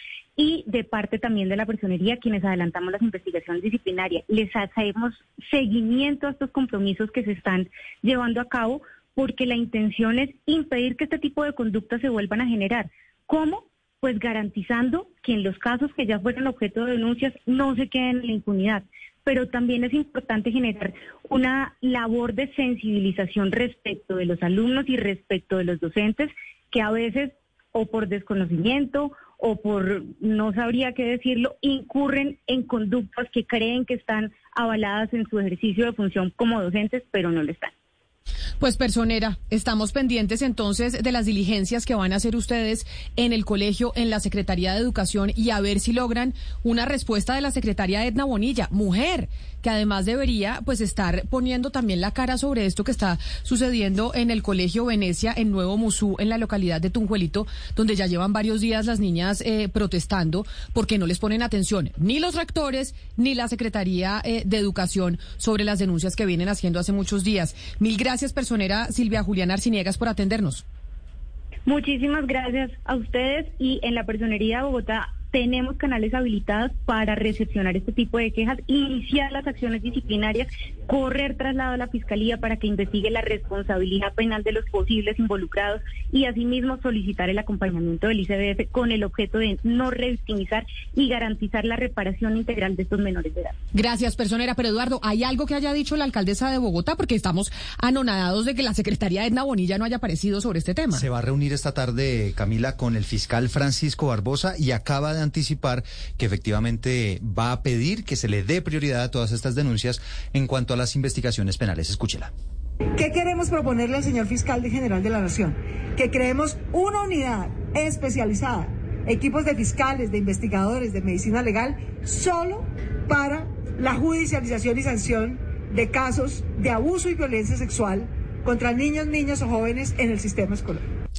y de parte también de la personería, quienes adelantamos las investigaciones disciplinarias. Les hacemos seguimiento a estos compromisos que se están llevando a cabo porque la intención es impedir que este tipo de conductas se vuelvan a generar. ¿Cómo? Pues garantizando que en los casos que ya fueron objeto de denuncias no se queden en la impunidad pero también es importante generar una labor de sensibilización respecto de los alumnos y respecto de los docentes que a veces o por desconocimiento o por no sabría qué decirlo, incurren en conductas que creen que están avaladas en su ejercicio de función como docentes, pero no lo están. Pues personera, estamos pendientes entonces de las diligencias que van a hacer ustedes en el colegio, en la Secretaría de Educación y a ver si logran una respuesta de la secretaria Edna Bonilla, mujer, que además debería pues estar poniendo también la cara sobre esto que está sucediendo en el colegio Venecia en Nuevo Musú, en la localidad de Tunjuelito, donde ya llevan varios días las niñas eh, protestando porque no les ponen atención ni los rectores ni la Secretaría eh, de Educación sobre las denuncias que vienen haciendo hace muchos días. Mil gracias, personera Silvia Juliana Arciniegas, por atendernos. Muchísimas gracias a ustedes y en la personería de Bogotá tenemos canales habilitados para recepcionar este tipo de quejas, iniciar las acciones disciplinarias, correr traslado a la Fiscalía para que investigue la responsabilidad penal de los posibles involucrados y asimismo solicitar el acompañamiento del ICBF con el objeto de no revictimizar y garantizar la reparación integral de estos menores de edad. Gracias, personera. Pero Eduardo, ¿hay algo que haya dicho la alcaldesa de Bogotá? Porque estamos anonadados de que la Secretaría Edna Bonilla no haya aparecido sobre este tema. Se va a reunir esta tarde, Camila, con el fiscal Francisco Barbosa y acaba de anticipar que efectivamente va a pedir que se le dé prioridad a todas estas denuncias en cuanto a las investigaciones penales. Escúchela. ¿Qué queremos proponerle al señor fiscal de general de la Nación? Que creemos una unidad especializada, equipos de fiscales, de investigadores, de medicina legal, solo para la judicialización y sanción de casos de abuso y violencia sexual contra niños, niñas o jóvenes en el sistema escolar.